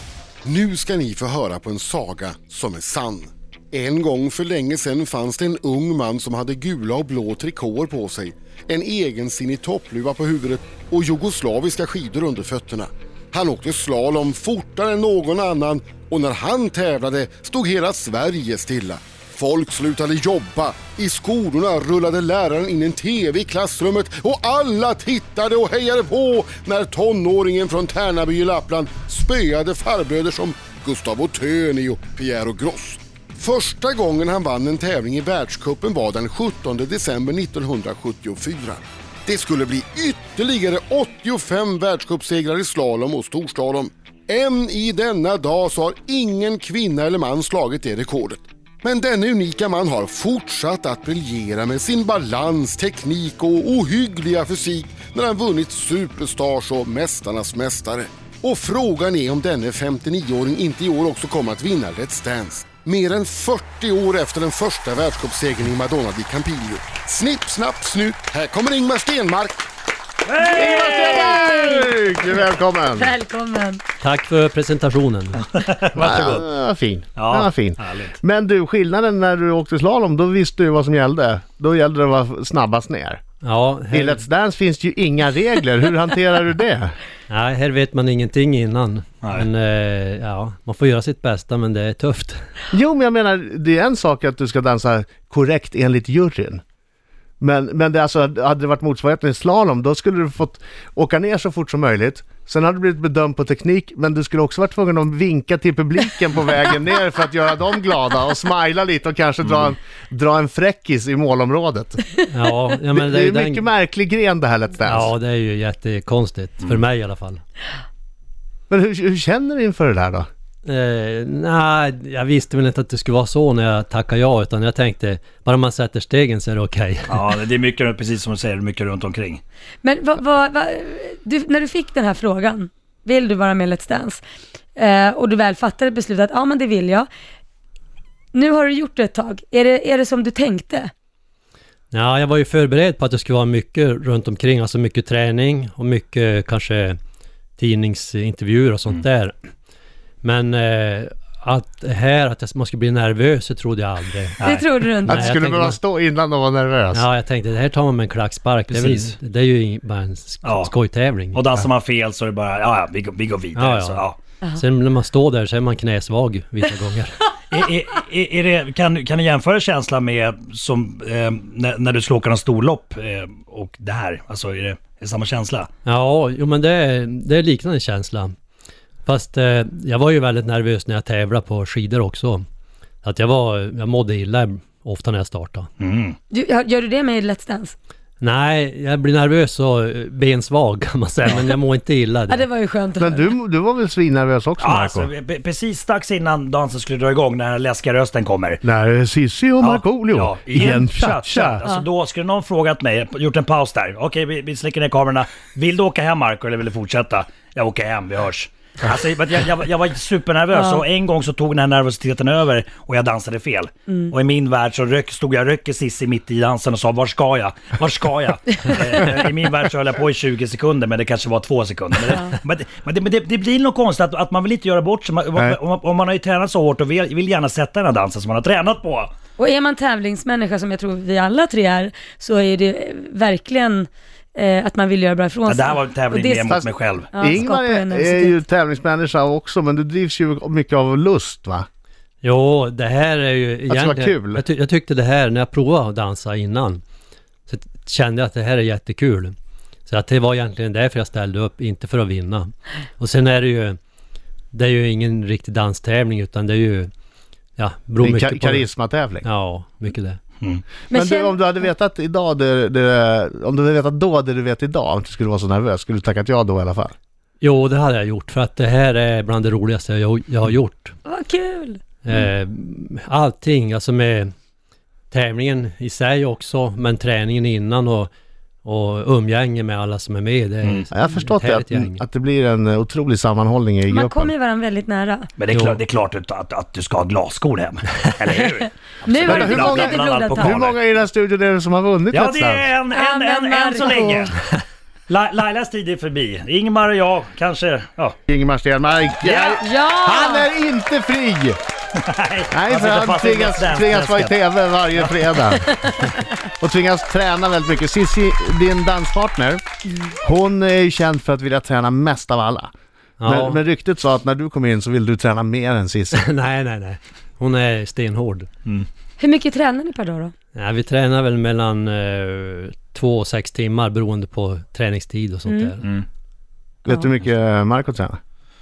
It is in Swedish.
Nu ska ni få höra på en saga som är sann. En gång för länge sedan fanns det en ung man som hade gula och blå trikåer på sig, en egensinnig toppluva på huvudet och jugoslaviska skidor under fötterna. Han åkte slalom fortare än någon annan och när han tävlade stod hela Sverige stilla. Folk slutade jobba, i skolorna rullade läraren in en TV i klassrummet och alla tittade och hejade på när tonåringen från Tärnaby i Lappland spöade farbröder som Gustavo Töni och Piero Gross. Första gången han vann en tävling i världscupen var den 17 december 1974. Det skulle bli ytterligare 85 världscupsegrar i slalom och storslalom. Än i denna dag så har ingen kvinna eller man slagit det rekordet. Men denne unika man har fortsatt att briljera med sin balans, teknik och ohyggliga fysik när han vunnit Superstars och Mästarnas mästare. Och frågan är om denne 59-åring inte i år också kommer att vinna Let's Dance. Mer än 40 år efter den första världscupsegern i Madonna di Campiglio. Snipp, snapp, snut, här kommer Ingmar Stenmark! Snygg! Välkommen! Välkommen! Tack för presentationen. Ja, Varsågod. Den var fin. Ja, den var fin. härligt. Men du, skillnaden när du åkte slalom, då visste du vad som gällde. Då gällde det att vara snabbast ner. Ja, I här, Let's Dance finns ju inga regler. Hur hanterar du det? nej, här vet man ingenting innan. Nej. Men eh, ja, man får göra sitt bästa men det är tufft. Jo, men jag menar, det är en sak att du ska dansa korrekt enligt juryn. Men, men det är alltså, hade det varit motsvarigheten i slalom, då skulle du fått åka ner så fort som möjligt. Sen hade du blivit bedömd på teknik, men du skulle också varit tvungen att vinka till publiken på vägen ner för att göra dem glada och smila lite och kanske dra, en, dra en fräckis i målområdet. Mm. Ja, ja men det, det är ju den- mycket märklig gren det här Let's Dance. Ja, det är ju jättekonstigt. Mm. För mig i alla fall. Men hur, hur känner du inför det där då? Eh, nej, jag visste väl inte att det skulle vara så när jag tackade ja, utan jag tänkte bara man sätter stegen så är det okej. Ja, det är mycket, precis som du säger, mycket runt omkring. Men vad, vad, vad, du, när du fick den här frågan, vill du vara med i Let's Dance? Eh, och du väl fattade beslutet, ja men det vill jag. Nu har du gjort det ett tag, är det, är det som du tänkte? Ja, jag var ju förberedd på att det skulle vara mycket runt omkring, alltså mycket träning och mycket kanske tidningsintervjuer och sånt Mm. där. Men eh, att här, att jag- man skulle bli nervös, det trodde jag aldrig. Det trodde du inte? Att du jag skulle tänker behöva man- stå innan och vara nervös? Ja, jag tänkte det här tar man med en klackspark. Det är, väl, Precis. det är ju ing- bara en sk- Ja. skojtävling. Och dansar man fel så är det bara, ja, ja vi, går, vi går vidare. Ja, ja. Så, ja. Sen när man står där så är man knäsvag vissa gånger. Är, är, är, är det, kan, kan du jämföra känslan med som, eh, när, när du skulle åka någon storlopp eh, och det här? Alltså är det, är det samma känsla? Ja, jo men det är, det är liknande känsla. Fast eh, jag var ju väldigt nervös när jag tävlade på skidor också. Att jag var, jag mådde illa ofta när jag startade. Du, gör gör du det med i Let's Dance? Nej, jag blir nervös och eh, bensvag kan man säga, men jag mår inte illa. Ja, det Det. var ju skönt att Men höra. du, du var väl svinnervös också Ja, Marco? alltså, pre- precis strax innan dansen skulle dra igång, när den här läskiga rösten kommer. När Cissi och Markoolio ja, i en cha-cha. Alltså då skulle någon frågat mig, gjort en paus där. Okej, vi, vi släcker ner kamerorna. Vill du åka hem Marco eller vill du fortsätta? Jag åker hem, vi hörs. Alltså, jag, jag, var- jag var supernervös Ja. och en gång så tog den här nervositeten över och jag dansade fel. Och i min värld så rök, stod jag och röker Cissi mitt i dansen och sa var ska jag? Var ska jag? Eh, I min värld så höll jag på i 20 sekunder men det kanske var två sekunder. Men det, men det, men det, men det, det blir nog konstigt att, att man vill inte göra bort sig. Man, om, Nej. man, om man har ju tränat så hårt och vill, vill gärna sätta den här dansen som man har tränat på. Och är man tävlingsmänniska, som jag tror vi alla tre är, så är det eh, verkligen eh, att man vill göra bra ifrån Ja, sig. det här var en tävling Och det- mer mot mig själv. Ja, Ingmar skapar ju en är, är nervositet. ju tävlingsmänniska också, men du drivs ju mycket av lust va? Jo, det här är ju ska egentligen... vara kul. Jag, ty- jag tyckte det här, när jag provade att dansa innan, så t- kände jag att det här är jättekul. Så att det var egentligen därför jag ställde upp, inte för att vinna. Och sen är det ju... Det är ju ingen riktig danstävling, utan det är ju... Ja, beror Din mycket ka- på... karismatävling. Ja, mycket det. Men, Men du, känn- om du hade vetat idag det, det, om du hade vetat då det du vet idag, om du skulle vara så nervös, skulle du tackat ja då i alla fall? Jo, det hade jag gjort, för att det här är bland det roligaste jag, jag har gjort. Vad kul! Eh, allting, alltså med tävlingen i sig också, men träningen innan och, och umgänge med alla som är med. Det är Mm. Ja, jag har förstått ett det, härligt att, gäng. att det blir en eh, otrolig sammanhållning i gruppen. Man kommer ju varandra väldigt nära. Men det är, Jo. klart, det är klart att, att, att du ska ha glasskor hem. Eller hur? Nu har Vänta, det hur blivit många- lite blodad Bland tand. Hur många i den här studion är det som har vunnit Ja, Let's det Dance? är en, Ja, en, men en, en så Marco. länge. La- Lailas tid är förbi. Ingmar och jag kanske... Ja. Ingemar Stenmark. Ja! Han är inte fri! Nej, för sitter han fast i tvingas, Let's Dance tvingas vara i träsket. TV varje fredag. Och tvingas träna väldigt mycket. Cissi, din danspartner, hon är ju känd för att vilja träna mest av alla. Ja. Men, men ryktet sa att när du kom in så ville du träna mer än Cissi. nej, nej, nej. Hon är stenhård. Hur mycket tränar ni per dag då? Nej, vi tränar väl mellan eh, två och sex timmar beroende på träningstid och sånt Mm. där. Vet du hur mycket eh, Marco tränar?